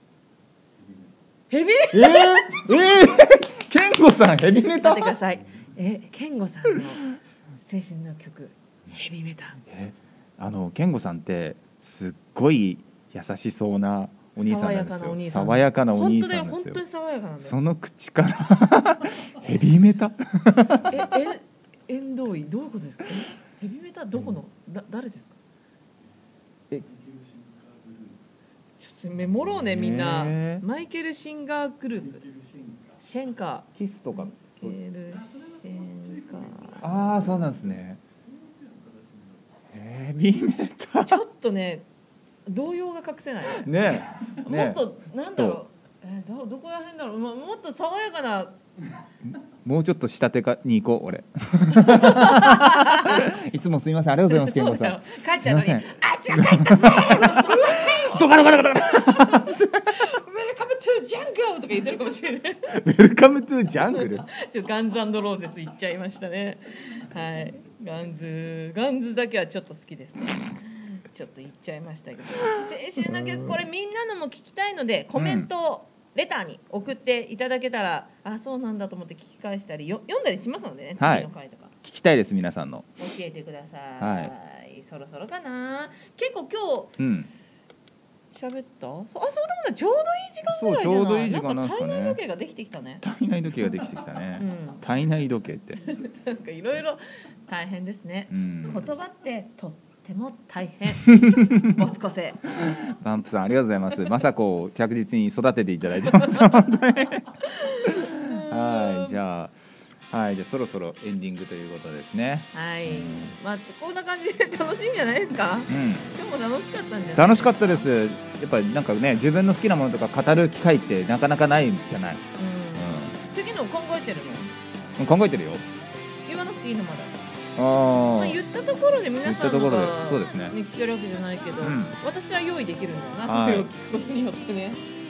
ヘビえー、えー、健吾さんヘビメ待っタてください。え、健吾さんの青春の曲、ヘビメタ。えあの健吾さんってすっごい優しそうなお兄さんなんですよ。爽や爽やかかななおお兄兄ささんんだよ。なん本当だよ、本です当よ。に爽やかなんだそよ。の口から ヘビメタえ、え、遠藤井、どういうことですか。えヘビメタ、どこの、だ、誰ですか。えちょっとメモろうね、みんなねえ。マイケルシンガーグループ。シェンカキスとかー。マイケルシェンカー。ああそうなんですね。ヘビメタちょっとね、動揺が隠せない。ねえもっねえと、なんだろう。えー、ど、どこら辺だろう、まもっと爽やかな。もうちょっと下手かに行こう 俺いつもすみませんありがとうございます健そ吾うさだよん。帰っすちみゃうまのにせん。あ、違う、帰ったぜ。ドカドカドカド カウェルカムトゥジャングルとか言ってるかもしれない。ウェルカムトゥジャングルちょガンズローゼス行っちゃいましたね。はい、ガンズガンズだけはちょっと好きですね。ちょっと言っちゃいましたけど、青春の曲これみんなのも聞きたいのでコメントをレターに送っていただけたら、あそうなんだと思って聞き返したりよ読んだりしますのでねはい次の回とか聞きたいです皆さんの教えてください。はそろそろかな。結構今日うん喋ったそうあそうでもないちょうどいい時間ぐそらいじゃないうちょうどいい時間なんですかねんか体内時計ができてきたね体内時計ができてきたうね、ん体内時計って なんかいろいろ大変ですねう、ん言葉ってとっても大 変没個性バンプさんありがとうございますまさこを着実に育てていただいてます はいじゃあはいじゃあそろそろエンディングということですねはいまあこんな感じで楽しいんじゃないですかうん今日も楽しかったんじゃない楽しかったですやっぱりなんかね自分の好きなものとか語る機会ってなかなかないじゃない、うん次の考えてるのうん、考えてるよ言わなくていいのまだ、あまああ、言ったところで皆さん言のったとこがろでそうですねね聞けるわけじゃないけど、うん私は用意できるんだよな、はいそれを聞くことによってね